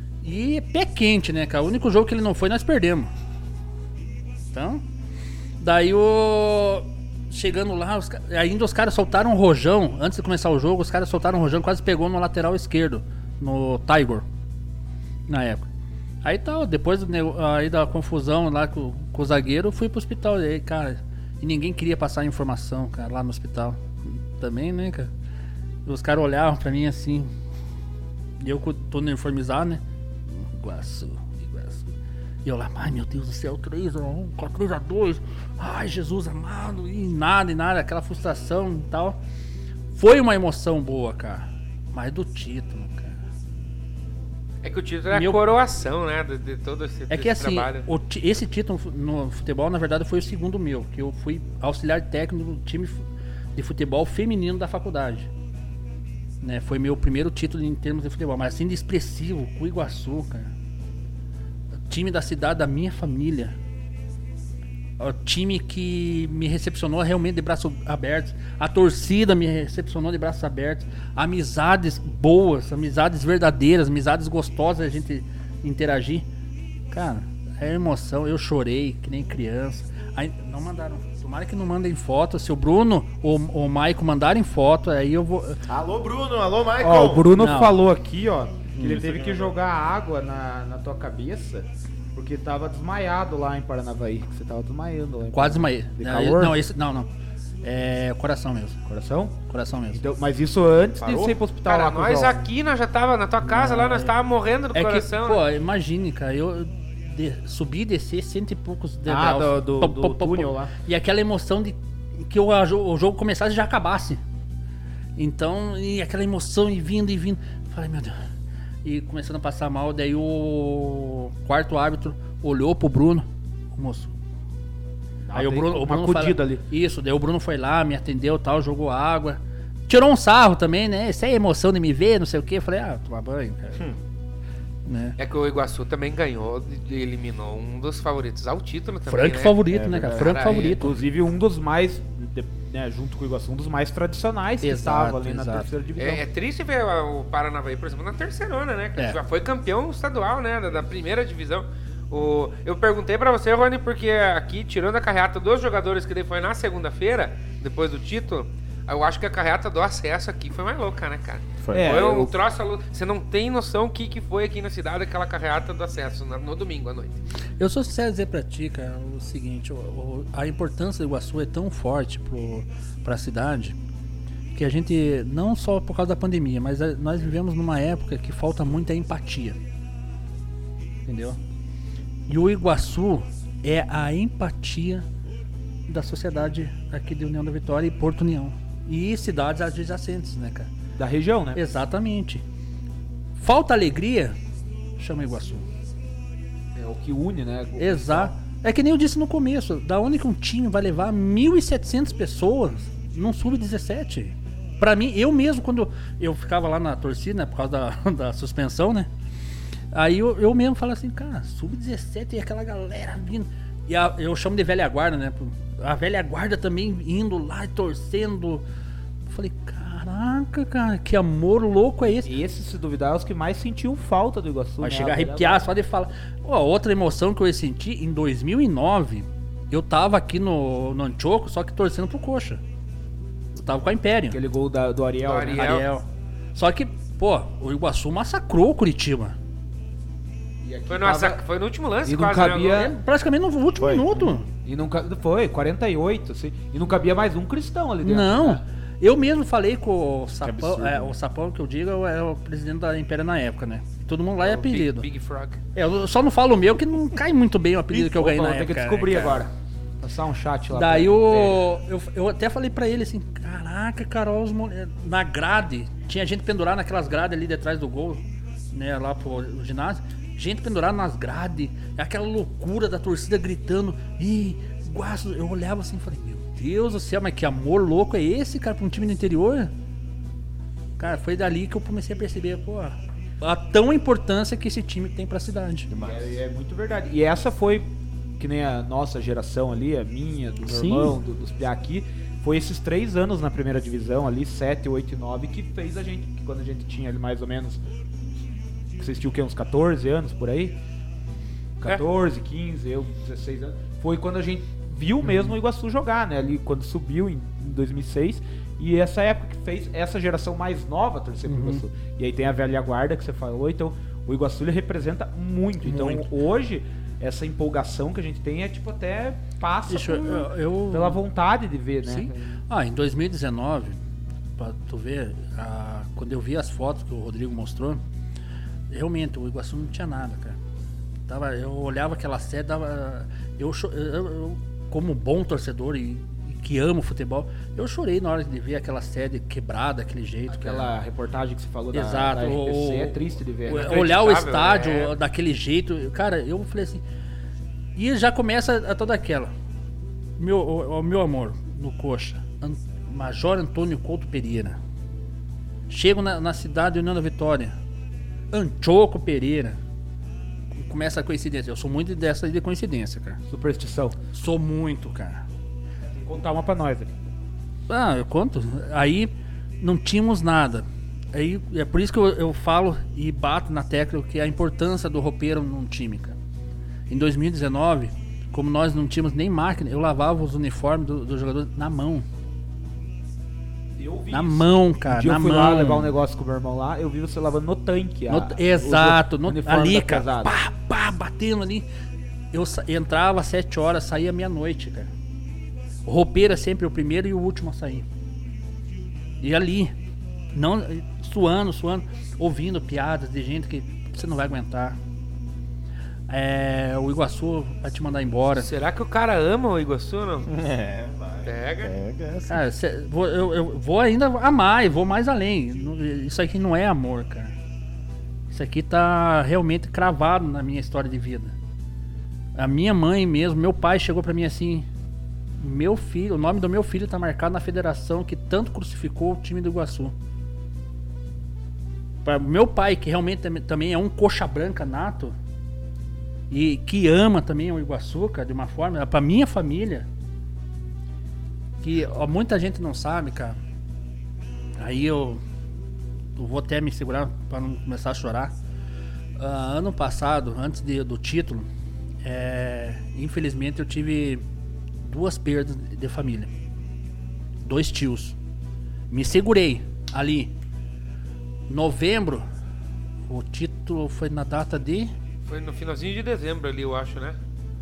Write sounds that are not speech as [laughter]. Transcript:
E é pé quente, né, cara? O único jogo que ele não foi, nós perdemos. Então. Daí o. Chegando lá, os ca- ainda os caras soltaram um rojão. Antes de começar o jogo, os caras soltaram um rojão, quase pegou no lateral esquerdo, no Tiger, na época. Aí tal, depois do nego- aí da confusão lá com, com o zagueiro, fui pro hospital. E aí, cara, e ninguém queria passar a informação, cara, lá no hospital. Também, né, cara? E os caras olhavam pra mim assim. E eu co- tô uniformizado, né? Iguaçu, Iguaçu. E eu lá, ai meu Deus do céu, 3x1, 4x2. Ai, Jesus amado, e nada, e nada, aquela frustração e tal. Foi uma emoção boa, cara. Mas do título, cara. É que o título é Meu- a coroação, né? De, de todo esse, É que desse assim, trabalho. o ti- esse título fu- no futebol, na verdade, foi o segundo meu, que eu fui auxiliar técnico do time fu- de futebol feminino da faculdade. né? Foi meu primeiro título em termos de futebol, mas assim de expressivo, com o Iguaçu, cara. O time da cidade da minha família. O time que me recepcionou é realmente de braços abertos. A torcida me recepcionou de braços abertos. Amizades boas, amizades verdadeiras, amizades gostosas a gente interagir. Cara, é emoção. Eu chorei que nem criança. Aí, não mandaram. Tomara que não mandem foto. Se o Bruno ou ou o Maico mandarem foto, aí eu vou. Alô, Bruno. Alô, Michael. Ó, o Bruno Não. falou aqui, ó, que ele teve que jogar água na, na tua cabeça porque tava desmaiado lá em Paranavaí. Você tava desmaiando lá em Quase uma. De calor? Não, esse, não, não. É o coração mesmo. Coração? Coração mesmo. Então, mas isso antes de Parou? você ir pro hospital Cara, lá com o nós João. aqui, nós já tava na tua casa lá, nós tava morrendo do é coração. né? que, pô, imagine, cara, eu de- subi e descer cento e poucos degraus. Ah, do- do- Pô, do pô, pô, túnel pô. lá. E aquela emoção de que o, a jo- o jogo começasse e já acabasse. Então, e aquela emoção e vindo e vindo. Falei, meu Deus. E começando a passar mal, daí o quarto árbitro olhou pro Bruno, o moço. Ah, Aí o tem Bruno, o uma Bruno acudida fala- ali. Isso, daí o Bruno foi lá, me atendeu tal, jogou água. Tirou um sarro também, né? Isso é emoção de me ver, não sei o quê. Falei, ah, tomar banho, cara. Hum. Né? É que o Iguaçu também ganhou e eliminou um dos favoritos ao título também. Franco né? favorito, É né, cara? verdade. Franco Cara, é- favorito. Inclusive um dos mais, de- né, junto com o Iguaçu, um dos mais tradicionais que Exato, estava ali na exato. terceira divisão. É, é triste ver o Paranavaí, por exemplo, na terceirona, né? cara? É. Já foi campeão estadual, né? Da, da primeira divisão. O, eu perguntei pra você, Rony, porque aqui, tirando a carreata dos jogadores que daí foi na segunda-feira, depois do título, eu acho que a carreata do acesso aqui foi mais louca, né, cara? Foi. É, foi um eu- troço. alu- Você não tem noção o que, que foi aqui na cidade aquela carreata do acesso na- no domingo à noite. Eu sou sincero em dizer pra ti, cara, o seguinte, o- o- a importância do Iguaçu é tão forte pro, pra cidade que a gente, não só por causa da pandemia, mas a- nós vivemos numa época que falta muita empatia. Entendeu? E o Iguaçu é a empatia da sociedade aqui de União da Vitória e Porto União. E cidades adjacentes, né, cara? Da região, né? Exatamente. Falta alegria, chama Iguaçu. É o que une, né? o- Exato. É que nem eu disse no começo, da onde que um time vai levar 1.700 pessoas num sub-17? Pra mim, eu mesmo, quando eu ficava lá na torcida, né, por causa da, [laughs] da suspensão, né? Aí eu, eu mesmo falo assim, cara, sub-17 e aquela galera vindo. E a- eu chamo de velha guarda, né? A velha guarda também indo lá e torcendo. Eu falei, caraca, cara, que amor louco é esse? E esses, se duvidar, é os que mais sentiam falta do Iguaçu. Vai né? chegar a A velha arrepiar só de falar. Ó, outra emoção que eu senti em 2009, eu tava aqui no, no Antioco, só que torcendo pro Coxa. Eu tava com a Império. Aquele gol da- do Ariel. Do né? Ariel. Ariel. Só que, pô, o Iguaçu massacrou o Curitiba. E aqui Foi no, tava- asa- foi no último lance, E não quase. né? cabia- É, praticamente no último Foi. minuto. E não ca- Foi, 48, assim. E não cabia mais um cristão ali dentro. Não. né? Eu mesmo falei com o Sapão, absurdo, é, né? o Sapão que eu digo é o presidente da Império na época, né? Todo mundo lá é O Big- apelido. Big Frog. É, eu só não falo o meu que não cai muito bem o apelido que eu Opa, ganhei na vou época. ter que né, descobrir cara? agora. Passar um chat lá. Daí pra- o, eu, eu até falei pra ele assim, caraca, Carol, os mole- na grade, tinha gente pendurada naquelas grades ali detrás do gol, né, lá pro ginásio, gente pendurada nas grades, é aquela loucura da torcida gritando, e guaço, eu olhava assim e falei, meu Deus do céu, mas que amor louco é esse, cara, pra um time do interior? Cara, foi dali que eu comecei a perceber, pô, a tão importância que esse time tem pra cidade. É, é muito verdade. E essa foi, que nem a nossa geração ali, a minha, do meu Sim. irmão, do- dos Piá aqui, foi esses três anos na primeira divisão ali, 7, 8 e 9, que fez a gente, que quando a gente tinha ali mais ou menos, vocês tinham o quê, uns 14 anos por aí? 14, 15, eu 16 anos. Foi quando a gente viu mesmo Uhum. o Iguaçu jogar, né? Ali quando subiu em em 2006. E essa época que fez essa geração mais nova torcer Uhum. pro Iguaçu. E aí tem a velha guarda que você falou, então o Iguaçu ele representa muito. Então Muito. hoje essa empolgação que a gente tem é tipo até passa Deixa eu- por- eu- pela vontade de ver, né? Sim. Ah, em 2019, pra tu ver, ah, quando eu vi as fotos que o Rodrigo mostrou, realmente o Iguaçu não tinha nada, cara. Tava, eu olhava aquela sede, dava, eu, cho- eu- eu, como bom torcedor e, e que amo futebol, eu chorei na hora de ver aquela sede quebrada daquele jeito. Aquela reportagem que você falou da- É. Exato. da, RPC, o- é triste de ver. o- né? Olhar o Inacreditável, estádio é. daquele jeito, cara, eu falei assim. E já começa a toda aquela. Meu, o, o meu amor, no coxa, An- Major Antônio Couto Pereira. Chego na, na cidade de União da Vitória. Anchoco Pereira. Começa a coincidência. Eu sou muito dessa aí de coincidência, cara. Superstição. Sou muito, cara. Contar uma pra nós aqui. Ah, eu conto. Aí não tínhamos nada. Aí é por isso que eu, eu falo e bato na tecla que a importância do roupeiro num time, cara. Em 2019, como nós não tínhamos nem máquina, eu lavava os uniformes do- dos jogadores na mão. Eu vi Na mão, Um cara. dia na eu fui mão. lá levar um negócio com o meu irmão lá, eu vi você lavando no tanque. a- No- exato, o no- uniforme tá ali, da cara. pesada. Pá, pá, batendo ali. Eu sa- entrava às 7 horas, saía meia-noite, cara. O roupeiro é sempre o primeiro e o último a sair. E ali, não, suando, suando, ouvindo piadas de gente que você não vai aguentar. É, o Iguaçu vai te mandar É. embora. Será que o cara ama o Iguaçu ou não? É, vai. Pega. Pega essa. Cara, Ah, cê- vou- eu, eu vou ainda amar e vou mais além. Não- Isso aqui não é amor, cara. Isso aqui tá realmente cravado na minha história de vida. A minha mãe mesmo, meu pai chegou pra mim assim: Meu filho, o nome do meu filho tá marcado na federação que tanto crucificou o time do Iguaçu. Pra meu pai, que realmente tam- também é um coxa branca nato, e que ama também o Iguaçu, cara, de uma forma, pra minha família, que ó, muita gente não sabe, cara. Aí eu, eu vou até me segurar para não começar a chorar. Ah, ano passado, antes de- do título, é, infelizmente eu tive duas perdas de de família. Dois tios. Me segurei ali. Novembro, o título foi na data de Foi no finalzinho de dezembro ali, eu acho, né?